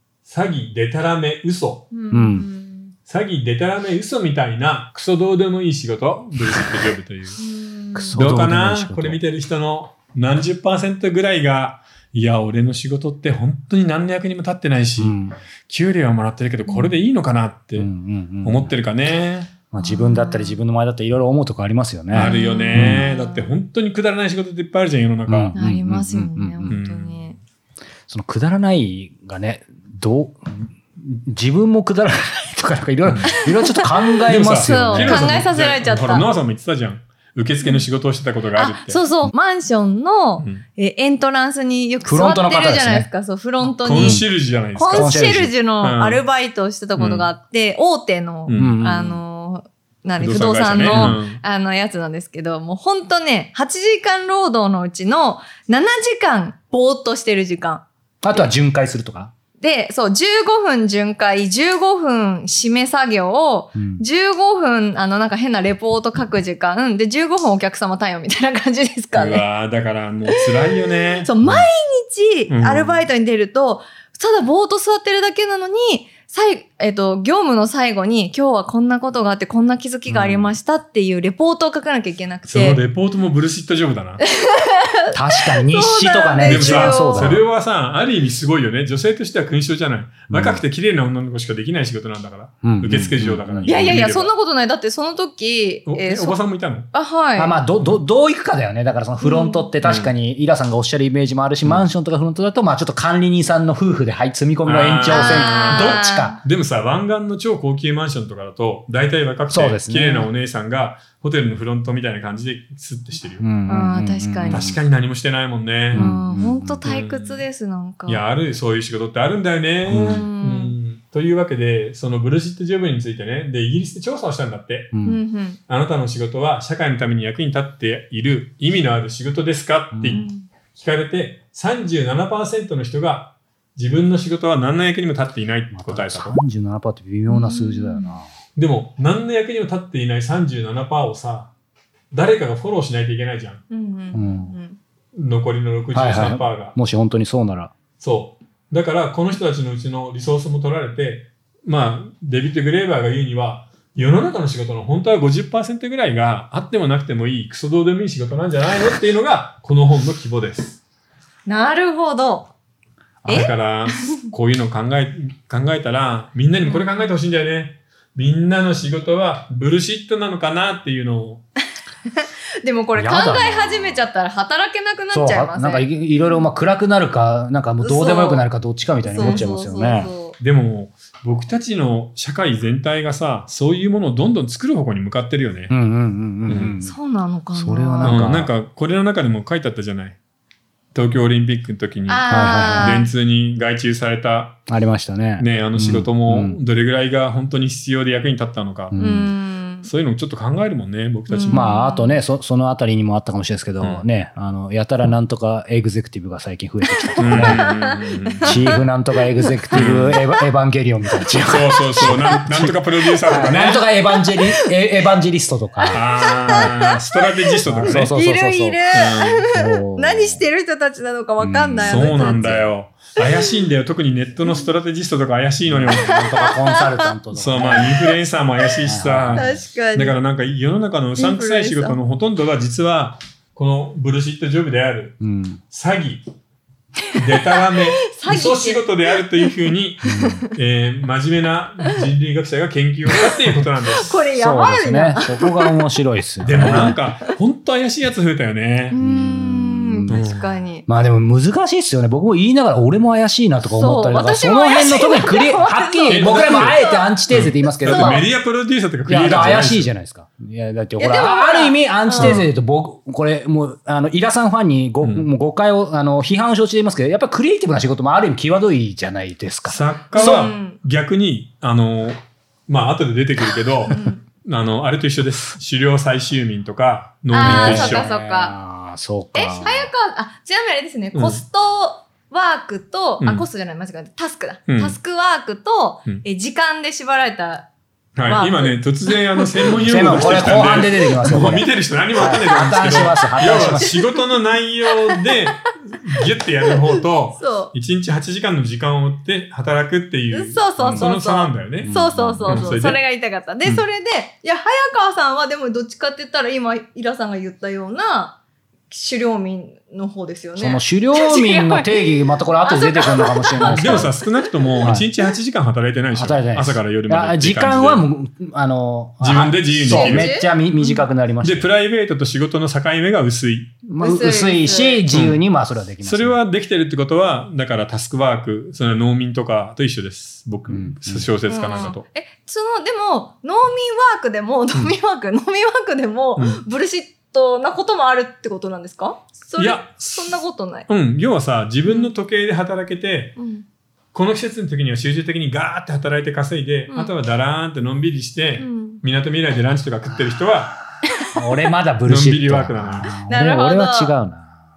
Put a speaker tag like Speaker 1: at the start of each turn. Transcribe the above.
Speaker 1: 詐欺、でたらめ、嘘。
Speaker 2: うん
Speaker 3: う
Speaker 1: 詐欺、でたらめ、嘘みたいな、クソどうでもいい仕事、ブルシットジョブという。
Speaker 2: うん
Speaker 3: クソ
Speaker 1: どうか
Speaker 3: どうでもいい仕
Speaker 1: な
Speaker 3: 事
Speaker 1: これ見てる人の何十パーセントぐらいが、いや、俺の仕事って本当に何の役にも立ってないし、
Speaker 3: うん
Speaker 1: 給料はもらってるけど、これでいいのかなっ
Speaker 3: う
Speaker 1: て
Speaker 3: んうんう
Speaker 1: 思
Speaker 3: ん
Speaker 1: ってるかね。
Speaker 3: まあ自分だったり自分の前だったりいろいろ思うとこありますよ
Speaker 1: あ
Speaker 3: ね。
Speaker 1: るよね。
Speaker 2: う
Speaker 1: だ
Speaker 2: ん
Speaker 1: って本当にくだらない仕事っていっぱいあるじゃん、世の中。
Speaker 2: ありますよ
Speaker 3: うんうん
Speaker 2: ね、
Speaker 3: うんうん
Speaker 2: 本当に。
Speaker 3: そのくだらないがね、どう、自分もくだらないとかなんかいろいろ、いろいろちょっと考えますよ
Speaker 2: で
Speaker 3: ね
Speaker 2: も。考えさせられちゃった
Speaker 1: ほら、ノアさんも言ってたじゃん。受付の仕事をしてたことがある
Speaker 2: あ
Speaker 1: っ、て。
Speaker 2: そうそう、マンションの
Speaker 1: うん
Speaker 2: えーエントランスによく
Speaker 3: フ
Speaker 2: 座
Speaker 3: ロ
Speaker 2: っ
Speaker 3: ント
Speaker 2: て
Speaker 3: の方
Speaker 2: る
Speaker 3: で
Speaker 2: じゃ
Speaker 3: すね
Speaker 2: ないですか、そう、フロント
Speaker 1: コン
Speaker 2: に。
Speaker 1: シェルジュじゃないですか。
Speaker 2: コンシェルジュ
Speaker 1: うん
Speaker 2: のアルバイトをしてたことがあって、大手の、
Speaker 1: うん
Speaker 3: うん
Speaker 2: あの、何、不
Speaker 1: 不
Speaker 2: 動
Speaker 1: 動
Speaker 2: 産
Speaker 1: 産会社ね
Speaker 2: の、
Speaker 1: うん
Speaker 2: あのやつなんですけど、もうほんとね、8時間労働のうちの7時間ぼーっとしてる時間。
Speaker 3: あとは巡回するとか。
Speaker 2: で、そう、15分巡回、15分締め作業を、
Speaker 3: うん
Speaker 2: 15分、あの、なんか変なレポート書く時間、で、15分お客様対応みたいな感じですか
Speaker 1: う
Speaker 2: ね。
Speaker 1: わーだからもう辛いよね。
Speaker 2: そう、毎日
Speaker 1: うん
Speaker 2: アルバイトに出ると、ただぼーっと座ってるだけなのに、最、えっと、業務の最後に、今日はこんなことがあって、こんな気づきがありましたっていうレポートを書かなきゃいけなく
Speaker 1: そ
Speaker 2: て。
Speaker 1: のレポートもブルシットジョブだな。
Speaker 3: 確かに日誌とかね、
Speaker 1: でも
Speaker 3: 一番
Speaker 1: さ、
Speaker 3: そう
Speaker 1: そ
Speaker 3: だ
Speaker 1: れはさ、ある意味すごいよね。女性としては勲章じゃない。若くて綺麗な女の子しかできない仕事なんだから。
Speaker 3: うん
Speaker 1: 受付嬢だから
Speaker 3: うん
Speaker 2: いやいやい
Speaker 1: 見れ
Speaker 2: や、
Speaker 1: ば
Speaker 2: そんなことない。だってその時、
Speaker 1: お
Speaker 2: えー
Speaker 1: えお
Speaker 2: そ
Speaker 1: ばさんもいたの
Speaker 2: あ、はい。
Speaker 3: あまあ、ど、ど、どういくかだよね。だからそのフロントって確かに、イラさんがおっしゃるイメージもあるし、マンションとかフロントだと、まあちょっと管理人さんの夫婦で、はい、積み込みの延長線、どっ
Speaker 2: あー
Speaker 3: ちか。
Speaker 1: でもさ、湾岸の超高級マンションとかだと、大体若く
Speaker 3: そうで
Speaker 1: て
Speaker 3: すね
Speaker 1: 綺麗なお姉さんが、ホテルのフロントみたいな感じでスッてしてるよ。
Speaker 2: あー確かに
Speaker 1: 確かに何もしてないもんね。
Speaker 2: あー
Speaker 3: うん
Speaker 2: ほんと退屈です、なんか。
Speaker 1: いや、ある、そういう仕事ってあるんだよね。
Speaker 3: うん
Speaker 1: うんというわけで、そのブルシットジョブについてね、で、イギリスで調査をしたんだって。
Speaker 3: う。
Speaker 2: うんうんん。
Speaker 1: あなたの仕事は社会のために役に立っている意味のある仕事ですかって
Speaker 2: う
Speaker 3: うん
Speaker 1: 聞かれて、37%の人が自分の仕事は何の役にも立っていないって答えたと。
Speaker 3: 37%って微妙な数字だよな。
Speaker 1: でも、何の役にも立っていない37%をさ、誰かがフォローしないといけないじゃん。
Speaker 2: うんうんうん
Speaker 1: 残りの63%が。
Speaker 3: もし本当にそうなら。
Speaker 1: そだから、この人たちのうちのリソースも取られて、まあ、デビッド・グレーバーが言うには、世の中の仕事の本当は50%ぐらいがあってもなくてもいい、クソどうでもいい仕事なんじゃないのっていうのが、この本の規模です。
Speaker 2: なるほど。え
Speaker 1: だから、こういうの考え、考えたら、みんなにもこれ考えてほしいんだよね。みんなの仕事はブルシットなのかなっていうのを、
Speaker 2: でもこれ
Speaker 3: や
Speaker 2: 考
Speaker 3: だな
Speaker 2: え始めちゃったら働けなくな
Speaker 3: そ
Speaker 2: っ
Speaker 3: う、
Speaker 2: ちゃいませ
Speaker 3: あ
Speaker 2: ん
Speaker 3: なんかいいろいろまあ暗くなるか、なんかもうどうでもよくなるかどっちかみたいに思っちゃいますよね
Speaker 2: そう。そうそう
Speaker 1: でも、僕たちの社会全体がさ、そういうものをどんどん作る方向に向かってるよね。
Speaker 3: うんうんうんうんうん。
Speaker 2: そうそうなのかな。
Speaker 3: それは
Speaker 1: うん
Speaker 3: なんか
Speaker 1: なんか、これの中でも書いてあったじゃない。東京オリンピックの時に、
Speaker 2: あー
Speaker 1: 電通に外注された、
Speaker 3: ありましたね。
Speaker 1: ね、あの仕事も、どれぐらいが本当に必要で役に立ったのか
Speaker 3: う。ん
Speaker 2: うん。
Speaker 1: そういうのもちょっと考えるもんね、僕たち
Speaker 2: うん
Speaker 1: も。
Speaker 3: まあ、あとね、そそのあたりにもあったかもしれないですけど、
Speaker 1: うん
Speaker 3: ね、あの、やたらなんとかエグゼクティブが最近増えてきた。
Speaker 1: うんうんうんうん
Speaker 3: チーフなんとかエグゼクティブエヴァエヴァンゲリオンみたいな。
Speaker 1: そうそうそう、なん なんとかプロデューサーとかね。
Speaker 3: なんとかエヴァンジェリ、エエヴァンジェリストと か。
Speaker 1: あーストラテジストとかね。
Speaker 3: そうそうそうそう
Speaker 2: いるいる。
Speaker 3: そう
Speaker 2: 何してる人たちなのかわかんない。
Speaker 1: そうなんだ
Speaker 2: よ。
Speaker 1: よ。怪しいんだよ。特にネットのストラテジストとか怪しいのよ。
Speaker 3: なんとかコンサルタントとか。
Speaker 1: そう、まあ、インフルエンサーも怪しいしさ。
Speaker 2: 確かに。
Speaker 1: だからなんか世の中のうさんくさい仕事のほとんどは実は、このブルシットジョブである、
Speaker 3: うん。
Speaker 1: 詐欺、でたら め、
Speaker 2: 欺って
Speaker 1: 嘘仕事であるというふう に、えー真面目な人類学者が研究をしたっていうことなん です。
Speaker 2: これやば
Speaker 3: そう
Speaker 2: い
Speaker 3: で
Speaker 2: な。
Speaker 3: すね。そこが面白いですよ
Speaker 1: で
Speaker 3: ね。
Speaker 1: もなんか、ほんと怪しいやつ増えたよね
Speaker 2: う。ん。
Speaker 1: うん
Speaker 2: 確かに。
Speaker 3: まあでも難しいですよね。僕も言いながら俺も怪しいなとか思ったり
Speaker 2: そう
Speaker 3: だから
Speaker 2: 私
Speaker 3: そ
Speaker 2: も
Speaker 3: の辺
Speaker 2: 怪
Speaker 3: の
Speaker 2: しい
Speaker 3: 特にクリエ、はっきり僕らもあえてアンチテーゼって言いますけど、
Speaker 1: だってメ
Speaker 3: い
Speaker 1: ディアプロデューサーとかクリエ
Speaker 3: や、
Speaker 1: イター
Speaker 3: 怪しい
Speaker 1: じ
Speaker 3: じゃないですか。いや、だってほ
Speaker 2: いやでも
Speaker 3: ら、
Speaker 2: まあ
Speaker 3: ある意味アンチテーゼで言うと僕、これもう、あの、イラさんファンにご、
Speaker 1: うん
Speaker 3: もう誤解を、あの、批判を承知で言いますけど、やっぱクリエイティブな仕事もある意味際どいじゃないですか。
Speaker 1: ゃないですか。作家
Speaker 2: そ
Speaker 1: は
Speaker 2: う
Speaker 1: 逆に、あの、まあ後で出てくるけど、
Speaker 2: うん
Speaker 1: あの、あれと一緒です。狩猟採集民とか、農民と一
Speaker 2: あー
Speaker 1: 緒
Speaker 2: そう。か
Speaker 3: あーそうか。
Speaker 2: え、早川、あ、ちなみにあれですね、
Speaker 1: うん
Speaker 2: コストワークと、
Speaker 1: う
Speaker 2: あ、
Speaker 1: ん
Speaker 2: コストじゃない、間違えた。タスクだ。
Speaker 1: うん
Speaker 2: タスクワークと、
Speaker 1: うん
Speaker 2: え時間で縛られた。ま
Speaker 1: は
Speaker 2: あ
Speaker 1: い、今ね、突然あ の専門用
Speaker 3: 専
Speaker 1: 語
Speaker 3: 門
Speaker 1: 出し
Speaker 3: こ
Speaker 1: て
Speaker 3: れ
Speaker 1: き
Speaker 3: 後
Speaker 1: た
Speaker 3: 半
Speaker 1: ん
Speaker 3: で
Speaker 1: で、
Speaker 3: 出てきますよ。
Speaker 1: もう
Speaker 3: これ
Speaker 1: 見てる人何もわかんないと思うん
Speaker 3: 破綻
Speaker 1: で す
Speaker 3: し
Speaker 1: けど、
Speaker 3: ます、破綻
Speaker 1: 要
Speaker 3: し
Speaker 1: は
Speaker 3: ます。
Speaker 1: 仕事の内容でギュッてやる方と、
Speaker 2: そ。
Speaker 1: 1日8時間の時間を追って働くっていうう、
Speaker 2: そうそうそうそう。
Speaker 1: の差なんだよね。
Speaker 3: ん
Speaker 2: そうそうそう
Speaker 1: うん
Speaker 2: そ、
Speaker 1: そうれで
Speaker 2: それが言いたかった。で、
Speaker 1: うん
Speaker 2: それで、いや、早川さんはでもどっちかって言ったら今、イラさんが言ったような狩猟民の方ですよね。
Speaker 3: その狩猟民の定義、またこれ後で出てくるのかもしれないすけ
Speaker 1: で
Speaker 3: ど
Speaker 1: もさ、少なくとも1日8時間働いてないでしょ。
Speaker 3: 働いてないです
Speaker 1: 朝から夜ま
Speaker 3: あ
Speaker 1: で。
Speaker 3: 時間はもう、あの、
Speaker 1: 自分で自由に
Speaker 3: そう
Speaker 1: できる
Speaker 3: めっちゃみ短くなりまし
Speaker 1: で、
Speaker 3: た。
Speaker 1: プライベートと仕事の境目が薄い。
Speaker 3: まあ
Speaker 2: 薄い
Speaker 3: 薄いし、自由に、まあ、それはできます。
Speaker 1: それ、はできてるってことは、だからタスクワーク、その農民とかと一緒です。僕、
Speaker 3: うん
Speaker 1: 小説家なんかと。
Speaker 2: うんえ、その、でも、農民ワークでも、農民ワーク、農民ワークでも、
Speaker 1: うん
Speaker 2: ブルシットなこともあるってことなんですかそれ
Speaker 1: いや
Speaker 2: そんなことない。
Speaker 1: うん、要はさ、自分の時計で働けて、
Speaker 2: うん。
Speaker 1: この季節の時には集中的にガーって働いて稼いで、
Speaker 2: うん
Speaker 1: あとはだらーんってのんびりして、
Speaker 2: うん
Speaker 1: みなとみらいでランチとか食ってる人は、
Speaker 3: 俺まだブルシットだ。
Speaker 1: のんびりワーク
Speaker 2: なるほど
Speaker 3: 俺俺は違う な。